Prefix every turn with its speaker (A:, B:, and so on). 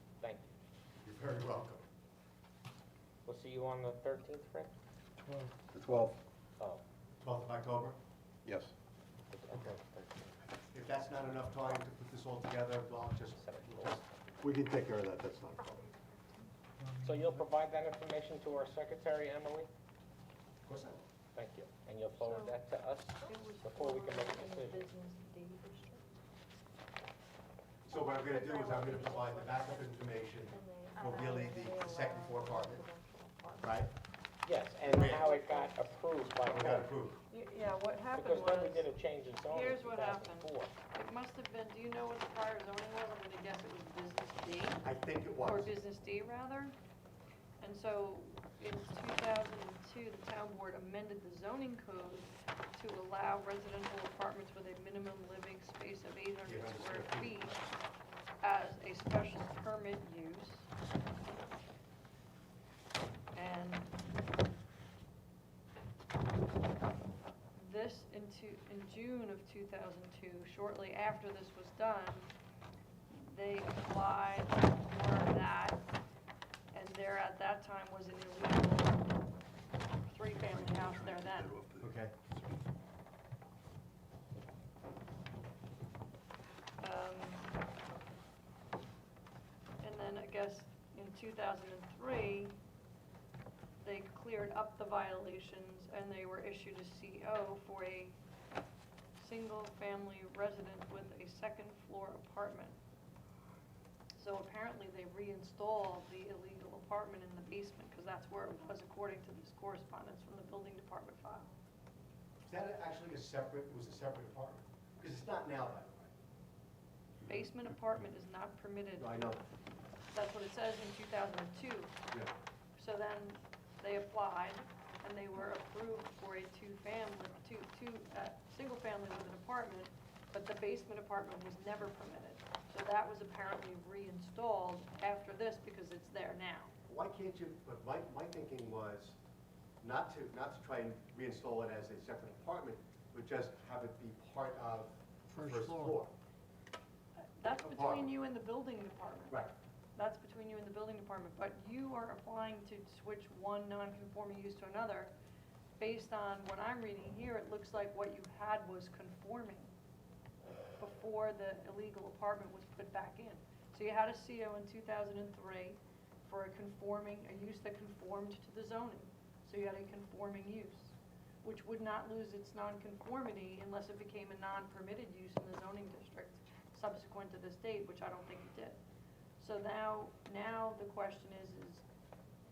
A: Thank you.
B: You're very welcome.
A: We'll see you on the thirteenth, Fred?
C: The 12th,
A: Oh,
B: 12th of October,
C: yes.
A: okay, 13th.
B: if that's not enough time to put this all together, I'll just, we'll just
C: We can take care of that, that's not a problem.
A: So you'll provide that information to our secretary, Emily?
B: of course I will.
A: Thank you. And you'll forward that to us before we can make a decision?
B: So what I'm gonna do is I'm gonna provide the backup information for really the second floor apartment, right?
A: Yes, and how it got approved by
B: We got
A: her.
B: approved.
D: Y- Yeah, what happened
A: Because then we did
D: was,
A: a change in zoning in
D: Here's what happened.
A: 2004.
D: it must have been, do you know what the prior zoning was? I'm gonna guess it was business D,
B: I think it
D: or
B: was.
D: business D rather. And so in two thousand and two, the town board amended the zoning code to allow residential apartments with a minimum living space of eight hundred
B: 800
D: square
B: square feet.
D: feet as a special permit use. And this into, in June of two thousand two, shortly after this was done, they applied for that, and there at that time was an illegal three-family house there then.
B: Okay.
D: Um, And then I guess in two thousand and three, they cleared up the violations and they were issued a CO for a single-family resident with a second-floor apartment. So apparently they reinstalled the illegal apartment in the basement, because that's where it was according to this correspondence from the building department file.
B: Is that actually a separate, was a separate apartment? Because it's not now that way.
D: Basement apartment is not permitted.
B: I know.
D: That's what it says in two thousand and two.
B: Yeah.
D: So then they applied and they were approved for a two-family, two, two, uh, single family with an apartment, but the basement apartment was never permitted. So that was apparently reinstalled after this because it's there now.
B: Why can't you, but my, my thinking was not to, not to try and reinstall it as a separate apartment, but just have it be part of the
E: First
B: first
E: floor.
B: floor.
D: That's between
B: Apartment.
D: you and the building department.
B: Right.
D: That's between you and the building department, but you are applying to switch one non-conforming use to another. Based on what I'm reading here, it looks like what you had was conforming before the illegal apartment was put back in. So you had a CO in two thousand and three for a conforming, a use that conformed to the zoning. So you had a conforming use, which would not lose its nonconformity unless it became a non-permitted use in the zoning district subsequent to this date, which I don't think it did. So now, now the question is, is